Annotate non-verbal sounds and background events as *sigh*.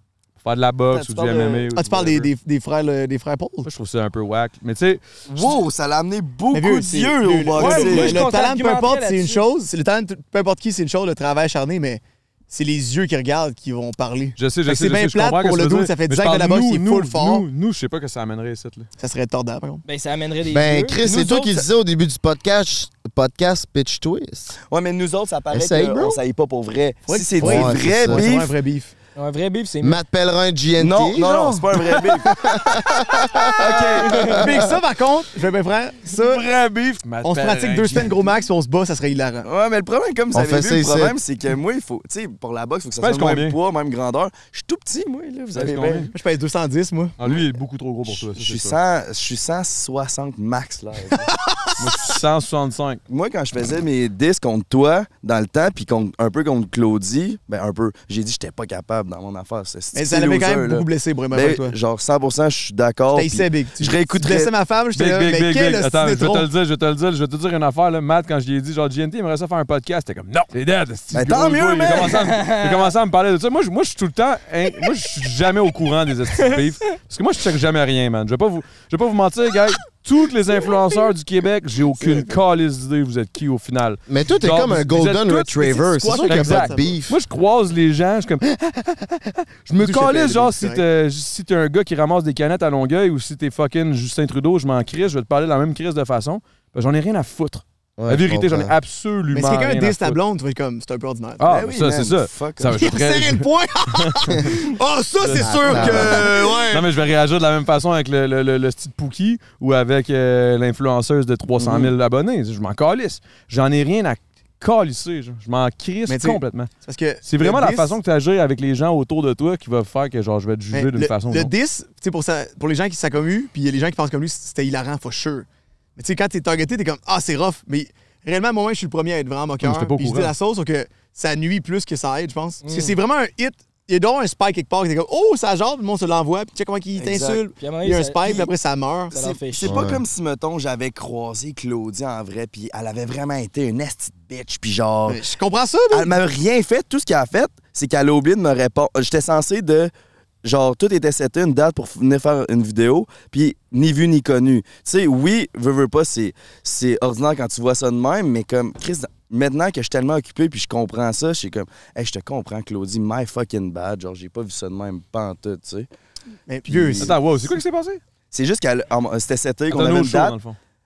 pour faire de la boxe tu ou du parles de- MMA. ou du Ah, tu parles des, whatever. des, des frères, le- des frères Paul? Moi, je trouve ça un peu whack. Mais tu sais, Wow, ça l'a amené beaucoup Mais vieux, c'est- d'yeux vieux, au le- boxing. ouais, moi, je le compte talent, peu argumenter importe, c'est une là-dessus. chose. C'est Le talent, t- peu importe qui, c'est une chose. Le travail acharné, mais c'est les yeux qui regardent qui vont parler. je sais, je sais, Fait que c'est je bien sais, je plate comprends pour que le tu veux dude, dire, ça fait mais je 10 ans que parle la boxe, nous, il est nous, full fort. Nous, nous, je sais pas que ça amènerait ça. là. Ça serait tordant, par contre. Ben, ça amènerait des. Ben, yeux. Chris, c'est Nous toi autres, qui le disais au début du podcast, podcast Pitch Twist. Ouais, mais nous autres, ça paraît Essaye, bro. qu'on saille pas pour vrai. Ouais, Si c'est ouais, des c'est vrais ça. Ouais, c'est beefs, un vrai beef. Un vrai bip, c'est. Matt Pellerin GNT. Non, non, non, genre. c'est pas un vrai beef. OK. *laughs* Mais ça, par contre, je vais bien frère, ça, vrai beef. on se pratique deux semaines gros max, puis on se bat, ça serait hilarant. Ouais, mais le problème, comme vous On avez fait vu, ça le ici. problème, c'est que moi, il faut. Tu sais, pour la boxe, il faut que ça Pèse soit le même combien? poids, même grandeur. Je suis tout petit, moi, là, vous avez Pèse bien. combien? Moi, je pèse 210, moi. Ah, lui, il est beaucoup trop gros pour Je toi. ça, je suis c'est sûr. 100 je suis 160 max, là. Moi, je suis 165. *laughs* Moi, quand je faisais mes 10 contre toi, dans le temps, puis contre- un peu contre Claudie, ben un peu, j'ai dit que j'étais pas capable dans mon affaire. ce Mais style ça l'avait quand loser, même là. beaucoup blessé, pour Ben, avec toi. Genre 100 je suis d'accord. J'étais puis ici, Big. Tu- je réécouterais- Tu blessais ma femme, j'étais Big, là, big, mais big, quel big. Attends, je vais hostie de te le tronc. dire, je vais te le dire, je vais te dire une affaire. Là. Matt, quand je lui ai dit, genre, GNT, il aimerait ça faire un podcast, t'es comme, non, c'est dead. c'est Ben, gros tant mieux, gars. il, a man. commencé à, me- il a commencé à me parler de ça. Moi, je, moi, je suis tout le temps, hein, moi, je suis jamais au courant des estis de beef. Parce que moi, je check jamais rien, man. Je vais pas vous, je vais pas vous mentir, gars. Tous les influenceurs du Québec, j'ai aucune calice d'idée, vous êtes qui au final. Mais toi, t'es Genre, comme vous- un vous êtes Golden tous- Retriever. c'est C'est sûr qu'il n'y a pas exact. de beef. Moi, je croise les gens, je suis comme. *laughs* je me D'où j'ai fait calais, le genre, début, si correct. t'es si t'es un gars qui ramasse des canettes à Longueuil ou si t'es fucking Justin Trudeau, je m'en crisse, je vais te parler de la même crise de façon. Ben, j'en ai rien à foutre. la Ouais, je vérité, j'en ai comprends. absolument. Mais si quelqu'un rien à dit ta foutre. blonde, tu vas être comme, c'est un peu ordinaire. Ah, Ben oui, ça, man, c'est ça. fuck Ça, off. je vais très- Serrer le *laughs* point! Ah, ça, c'est sûr que. Non, Ouais! mais je vais réagir de la même façon avec le, le, le, le style Pookie ou avec euh, l'influenceuse de 300 Mm-hmm. 000 abonnés. Je m'en calisse. J'en ai rien à calisser. genre. Je m'en crisse Mais tu sais, complètement. C'est parce que C'est le vraiment la diss- façon que tu agis avec les gens autour de toi qui va faire que genre je vais te Mais juger d'une le- façon. ou Le d'une autre. 10, tu sais, pour, ça- pour les gens qui sont comme lui, puis il y a les gens qui pensent comme lui, c'était hilarant, for sure. Mais tu sais, quand t'es targeté, t'es comme, ah, c'est rough. Mais réellement, moi, je suis le premier à être vraiment moqueur. Non, j'étais pas au Puis je dis courant. Mm. la sauce, sauf que ça nuit plus que ça aide, je pense. Parce que c'est vraiment un hit. Il y a donc un spike quelque part, t'es comme, oh, ça genre, le monde se l'envoie, puis tu sais comment il Exact. t'insulte. Puis à un moment Il y a un ça- spike, puis après, ça meurt. Ça leur fait C'est chier. c'est pas Ouais. comme si, mettons, j'avais croisé Claudie en vrai, puis elle avait vraiment été une esti de bitch, puis genre, Mais Je comprends ça, mais. elle m'a rien fait. Tout ce qu'elle a fait, c'est qu'elle a oublié de me répondre. J'étais censé de. Genre, tout était seté, une date pour venir faire une vidéo, puis ni vu ni connu. Tu sais, oui, veux, veux pas, c'est, c'est ordinaire quand tu vois ça de même, mais comme, Chris, maintenant que je suis tellement occupé puis je comprends ça, je suis comme, hey, je te comprends, Claudie, my fucking bad. Genre, j'ai pas vu ça de même, pantoute, tu sais. Mais vieux, c'est- Attends, wow, c'est quoi qui s'est passé? C'est juste qu'elle, en- c'était seté, qu'on Attends, avait au une show, hein. date, dans le fond.